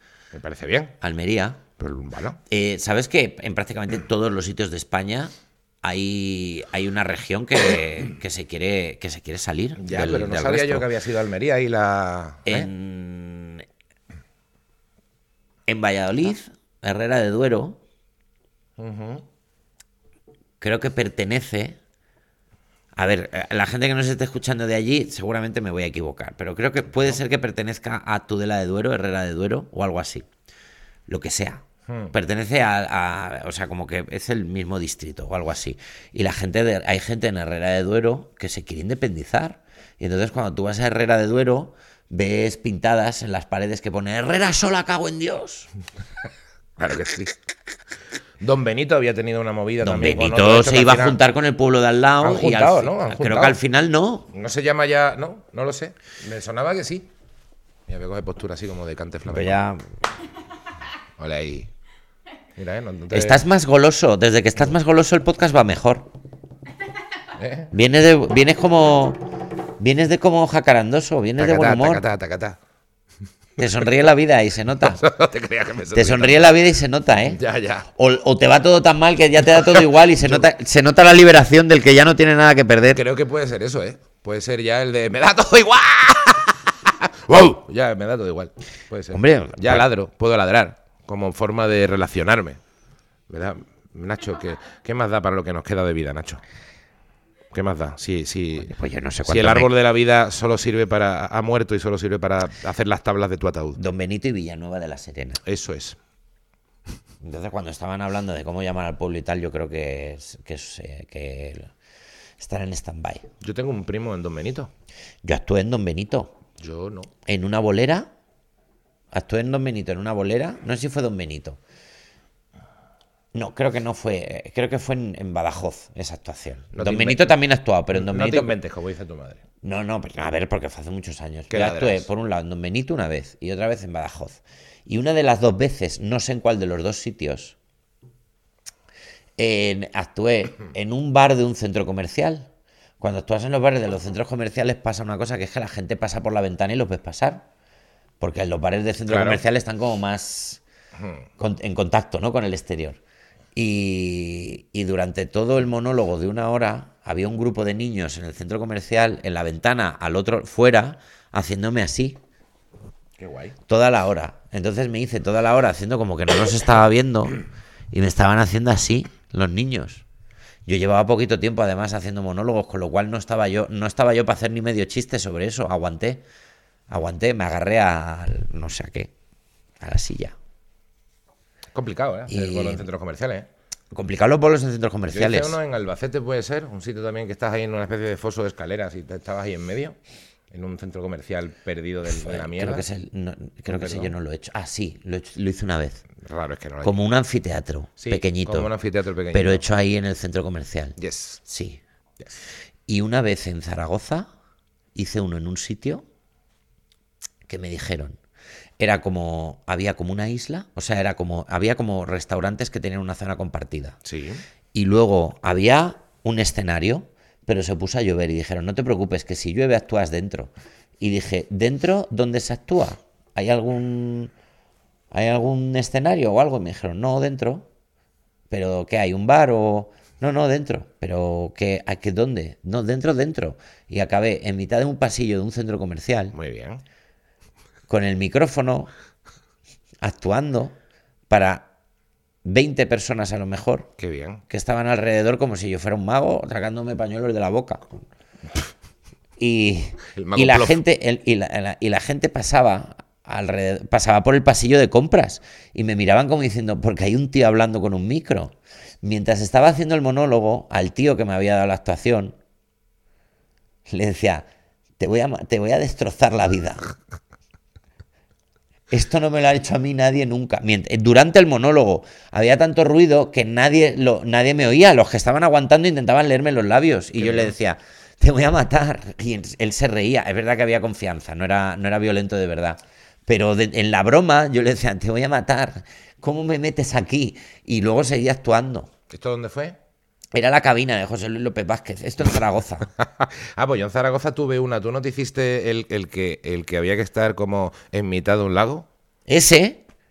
me parece bien. Almería. Pero bueno. Eh, ¿Sabes que en prácticamente todos los sitios de España hay, hay una región que, que se quiere que se quiere salir? Ya, del- pero no del sabía resto? yo que había sido Almería y la. ¿eh? En, en Valladolid, Herrera de Duero, creo que pertenece A ver, eh, la gente que nos esté escuchando de allí, seguramente me voy a equivocar, pero creo que puede ser que pertenezca a Tudela de Duero, Herrera de Duero o algo así. Lo que sea. Hmm. Pertenece a, a- O sea, como que es el mismo distrito o algo así. Y la gente de- hay gente en Herrera de Duero que se quiere independizar. Y entonces cuando tú vas a Herrera de Duero, ves pintadas en las paredes que pone Herrera sola cago en Dios. Claro que sí. Don Benito había tenido una movida Don también. con otro, Benito esto que se al iba a final- juntar con el pueblo de al Han lado. y al juntado, fi- ¿no? Han Creo juntado. que al final no. No se llama ya. No, no lo sé. Me sonaba que sí. Mira, voy a coger postura así como de cante Pero flamenco. ya. Hola ahí. Mira, eh. No, no te- Estás más goloso. Desde que estás más goloso, el podcast va mejor. ¿eh? Vienes de. Vienes como. Vienes de como jacarandoso, vienes de buen Tacatá, humor. tacatá, tacatá. Te sonríe la vida y se nota. No te creas que me Te sonríe la vida y se nota, ¿eh? Ya, ya. O, o te va todo tan mal que ya te da todo igual y se nota, se nota la liberación del que ya no tiene nada que perder. Creo que puede ser eso, ¿eh? Puede ser ya el de. ¡Me da todo igual! ¡Wow! Ya, me da todo igual. Puede ser. Hombre, ya pa- ladro, puedo ladrar. Como forma de relacionarme. ¿Verdad? Nacho, ¿qué, qué más da para lo que nos queda de vida, Nacho? ¿Qué más da? Sí, sí. Pues yo no sé cuánto. Si el me- árbol de la vida solo sirve para. ha muerto y solo sirve para hacer las tablas de tu ataúd. Don Benito y Villanueva de la Serena. Eso es. Entonces, cuando estaban hablando de cómo llamar al pueblo y tal, yo creo que, es- que, es, eh, que están en stand-by. Yo tengo un primo en Don Benito. Yo actué en Don Benito, Yo no. en una bolera. Actué en Don Benito, en una bolera. No sé si fue Don Benito. No, creo que no fue. eh, Creo que fue en, en Badajoz esa actuación. No te Don inven- Benito también ha actuado, pero en Don no te Benito. inventes, como dice tu madre. No, no, pero a ver, porque fue hace muchos años. ¿Qué Yo actué, ladras? por un lado, en Don Benito una vez y otra vez en Badajoz. Y una de las dos veces, no sé en cuál de los dos sitios, en- actué en un bar de un centro comercial. Cuando actúas en los bares de los centros comerciales pasa una cosa que es que la gente pasa por la ventana y los ves pasar. Porque en los bares de centro Claro. comercial están como más con- en contacto ¿no? con el exterior. Y, y durante todo el monólogo de una hora había un grupo de niños en el centro comercial, en la ventana, al otro, fuera, haciéndome así Qué guay. toda la hora. Entonces me hice toda la hora haciendo como que no los estaba viendo y me estaban haciendo así los niños. Yo llevaba poquito tiempo además haciendo monólogos, con lo cual no estaba yo, no estaba yo para hacer ni medio chiste sobre eso. Aguanté, aguanté, me agarré al no sé a qué, a la silla. Complicado, ¿eh? Hacer Y- bolos en centros comerciales, ¿eh? Complicado los bolos en centros Yo hice comerciales. uno en Albacete, puede ser, un sitio también que estás ahí en una especie de foso de escaleras y te estabas ahí en medio, en un centro comercial perdido del- de, la mierda. Creo que, ese, no- creo que ese Perdón. yo no lo he hecho. Ah, sí, lo, he hecho- lo hice una vez. Raro es que no lo haya. Como un anfiteatro Sí, pequeñito. Como un anfiteatro pequeño. Pero hecho ahí en el centro comercial. Yes. Sí. Y una vez en Zaragoza hice uno en un sitio que me dijeron. Era como, había como una isla, o sea, era como, había como restaurantes que tenían una zona compartida. Sí. Y luego había un escenario, pero se puso a llover y dijeron, no te preocupes, que si llueve actúas dentro. Y dije, ¿dentro dónde se actúa? ¿Hay algún, ¿Hay algún escenario o algo? Y me dijeron, no, dentro. ¿Pero qué hay? ¿Un bar o...? No, no, dentro. ¿Pero qué? ¿A qué dónde? No, dentro, dentro. Y acabé en mitad de un pasillo de un centro comercial Muy bien. con el micrófono actuando para 20 personas a lo mejor Qué bien. que estaban alrededor como si yo fuera un mago sacándome pañuelos de la boca. Y, El mago y la Plof. gente el- y, la, la- y la gente pasaba alrededor, pasaba por el pasillo de compras y me miraban como diciendo, porque hay un tío hablando con un micro. Mientras estaba haciendo el monólogo, al tío que me había dado la actuación, le decía, te voy a, ma- te voy a destrozar la vida. Esto no me lo ha hecho a mí nadie nunca. Mient- eh, Durante el monólogo había tanto ruido que nadie, lo, nadie me oía. Los que estaban aguantando intentaban leerme los labios. Y yo le decía, te voy a matar. Y él, él se reía. Es verdad que había confianza, no era, no era violento de verdad. Pero de- en la broma yo le decía, te voy a matar. ¿Cómo me metes aquí? Y luego seguía actuando. ¿Esto dónde fue? Era la cabina de José Luis López Vázquez. Esto en Zaragoza. ah, pues yo en Zaragoza tuve una. ¿Tú no te hiciste el, el que, el que había que estar como en mitad de un lago? Ese